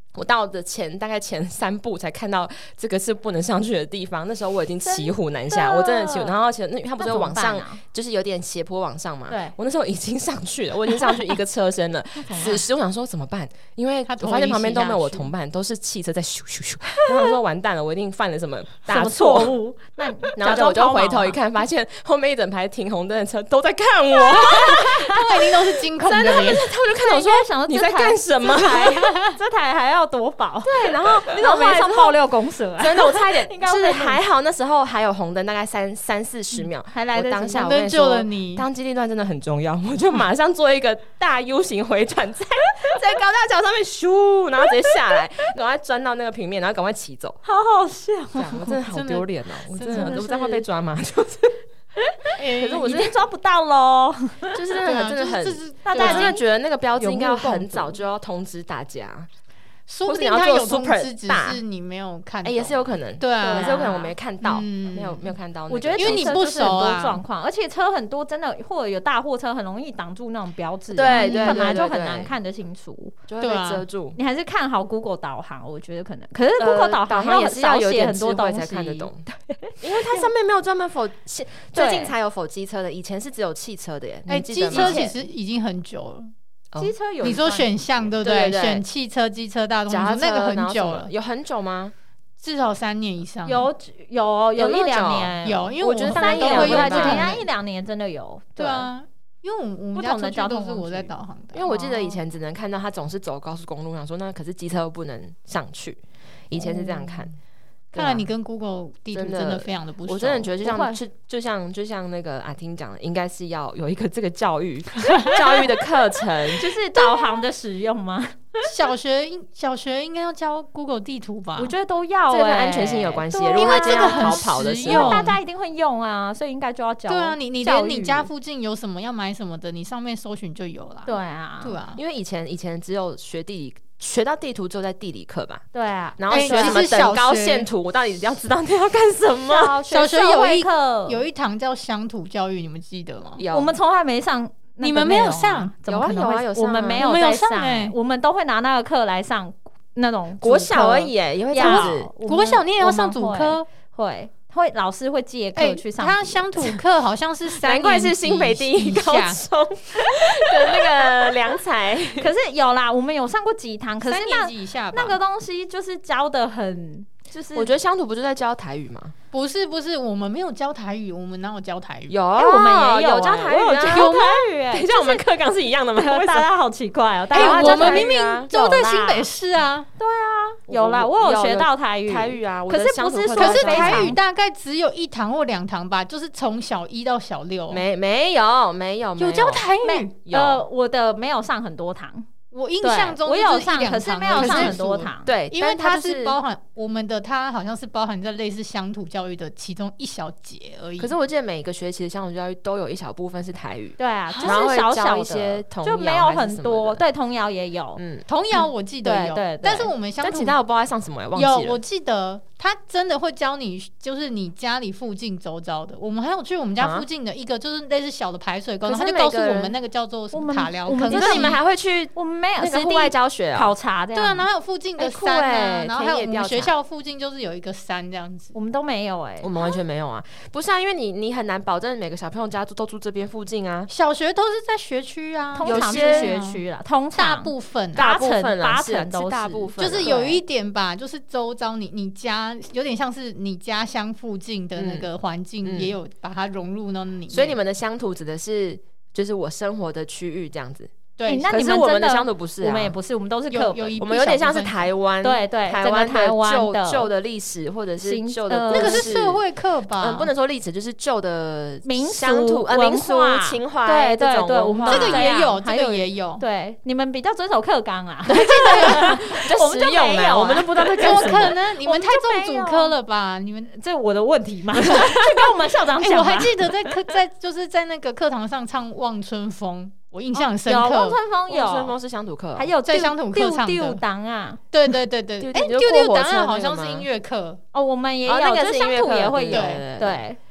我到的前大概前三步才看到这个是不能上去的地方，那时候我已经骑虎难下，真的我真的骑虎。然后其实那它他不是有往上，啊就是有点斜坡往上嘛。啊对我那时候已经上去了，我已经上去一个车身了。此时我想说怎么办？因为他我发现旁边都没有我同一起下去同伴，都是汽车在咻咻咻。然后我说完蛋了，我一定犯 了什么什大么错错误？那你然后假就我装啊抛就锚回头嘛啊一看，发现后面一整排停红灯的车都在看我，他们一定都是惊恐的脸。他们就看着我说应该想说：“你这在台干什么这台这台还要多保？对， 然后你怎么啊后来没上之后爆料公社啊？ 真的，我差一点，应该就是会还好那时候还有红灯，大概三三四十秒，还来得我及当下吗我跟你灯救说了你当机立断真的很重要，我就马上做一个大 U 型回转，在 在高架桥上面咻，然后直接下来，赶快钻到那个平面，然后赶快骑走。好好笑哦！这样我真的好真的丢脸哦，我真真的的我是这样会被抓 吗？就是可可是我已是经抓不到喽。啊就是哎真真的的真的很。就是大我家真对的啊觉得那个标志有应该要目共很睹早就要通知大家，说不或者定你要他做有通 super 知，只大是你没有看哎、懂。也是有可能，对啊，也是有可能我没看到，嗯没有没有看到那个、我觉得因为你骑车不就是很熟多啊状况，而且车很多，真的或者有大货车很容易挡住那种标志啊，对对本对来就对很对难看得清楚。就会被对啊遮住。你还是看好 Google 导航，我觉得可能，可是呃 Google 导航要也是要少有写点很多智慧东西才看得 懂，因为它上面没有专门否，现最近才有否机车的，以前是只有汽车的耶。哎，你记得机吗车其实已经很久了。哦机车有你一说段选项对不对对？对对选汽车、机车、大众脚踏运输车那个然后很什久么了，有很久吗？至少三年以上。有有有有那一么两久年有，因为我我觉得们大三概都年会有用吧，这就个人两家一两年真的有，对啊，因为我们我不们同的家交出去通都是工我在具导航的因为。我记得以前只能看到他总是走高速公路，想说那可是机车又不能上去，以前是这样看。对哦看啊来你跟 Google 地图真真的的非常的不熟。我真的觉得就不像会 就就像就像那个阿听讲的，应该是要有一个这个教育 教育的课 程，就是导航的使用吗？小学应小学应该要教 Google 地图吧？我觉得都要、欸，这个跟安全性有关系对啊如因果为他今这天个要很逃实跑的时因用为候，大家一定会用啊，所以应该就要教。对啊，你你教连你育家附近有什么要买什么的，你上面搜寻就有啦。对啊，对啊，因为以前以前只有学地理，学到地图只有在地理课吧，对啊。然后哎学什么其实等小高学线图，我到底要知道你要干 什么？小小学有一课，有一堂叫乡土教育，你们记得吗？有我们从来没上你那个内容啊。们没有上怎么可能会？有啊有啊有上啊我们没我们有在上欸欸我们都会拿那个课来上那种国主小课而已，耶，也会这要样子。我国们小你也要上主我们科？会会老师会借哎、课去上主科。他乡土课好像是三难怪是年级新北第一以高下中的那个良才， 可是有啦，我们有上过几堂，可是三年那级以下吧。那个东西就是教的很，就是我觉得乡土不就在教台语吗？不是不是，我们没有教台语，我们哪有教台语？有，哎我们也有有教哎台语我有啊，教 吗？台语等哎一下，我们课纲是一样的吗？为什大么？家好奇怪哦！大哎、家有我教台们语明啊明都在有啦新北市啊，有啦，我有学到台语，台语啊，我可的是乡不土是课说可是非常台语大概只有一堂或两堂吧，就是从小一到小六，没没有没有没有教台没语。嗯有呃，我的没有上很多堂，我印象中我就有是一上，两可是堂没有而已上很多，堂。对，因但为是它它就是包含我们的，它好像是包含在类似乡土教育的其中一小节而已。可是我记得每个学期的乡土教育都有一小部分是台语，对啊，就然后是会小教小一些的，童就没谣有还是很什么多。的对，童谣也有，嗯，童谣我记得对有，对对但是我们乡但土其他我不知道在上什么呀，忘有，记我了。记得他真的会教你，就是你家里附近周遭的。我们还有去我们家啊附近的一个，就是类似小的排水沟，可然后他是就告诉每个我人们那个叫做什我么们塔疗我坑们啊。你真说的你们还会去我们没有那个实户地外教学啊？考察这对啊，样，然后还有附近哎的酷山啊，欸然后田还有野我调们学查校附近就是有一个山这样子。我们都没有哎我。们完全没有啊， 不是啊，因为你你很难保证每个小朋友家住都住这边附近啊。小学都是在学区啊，通有常是些学区啦，通大常部分、啊。大八部成分啦八是成都是大是部分就啦，是有一点吧，就是周遭你你家有点像是你家乡附近的那嗯个环境，嗯也有把它融入到你。所以你们的乡土指的是就是我生活的区域这样子，对诶那可你是们我真们的的乡土不是、啊，我们也不是，我们都是课有有本。一我们有点像一小是部分台湾，对对，整台个湾台湾旧的旧的历史或者是新旧的呃故那个是事社。会课吧，嗯，不能说历史，就是旧的民俗乡土呃文民俗化情怀，对对这种对文我们化这个也有，还这有个也有。对，你们比较遵守课纲啊，比 较我们实就用没啊有我们啊都不知道在怎干么什么。可能？你们太重主科了吧？你们，这我的问题嘛， 去跟我们校长哎、讲我啊。 还记得在课 在就是在那个课堂上唱《望春风》，我印象很深有刻。汪春风哦啊望春有，风是乡土课哦，还有在丢乡土课丢唱的丢档啊，对对对对，丢哎，丢丢就丢过火档车案那好个像是吗音乐 课，哦，我们也哦那有，个就是乡音乐土课也会对有对对，对，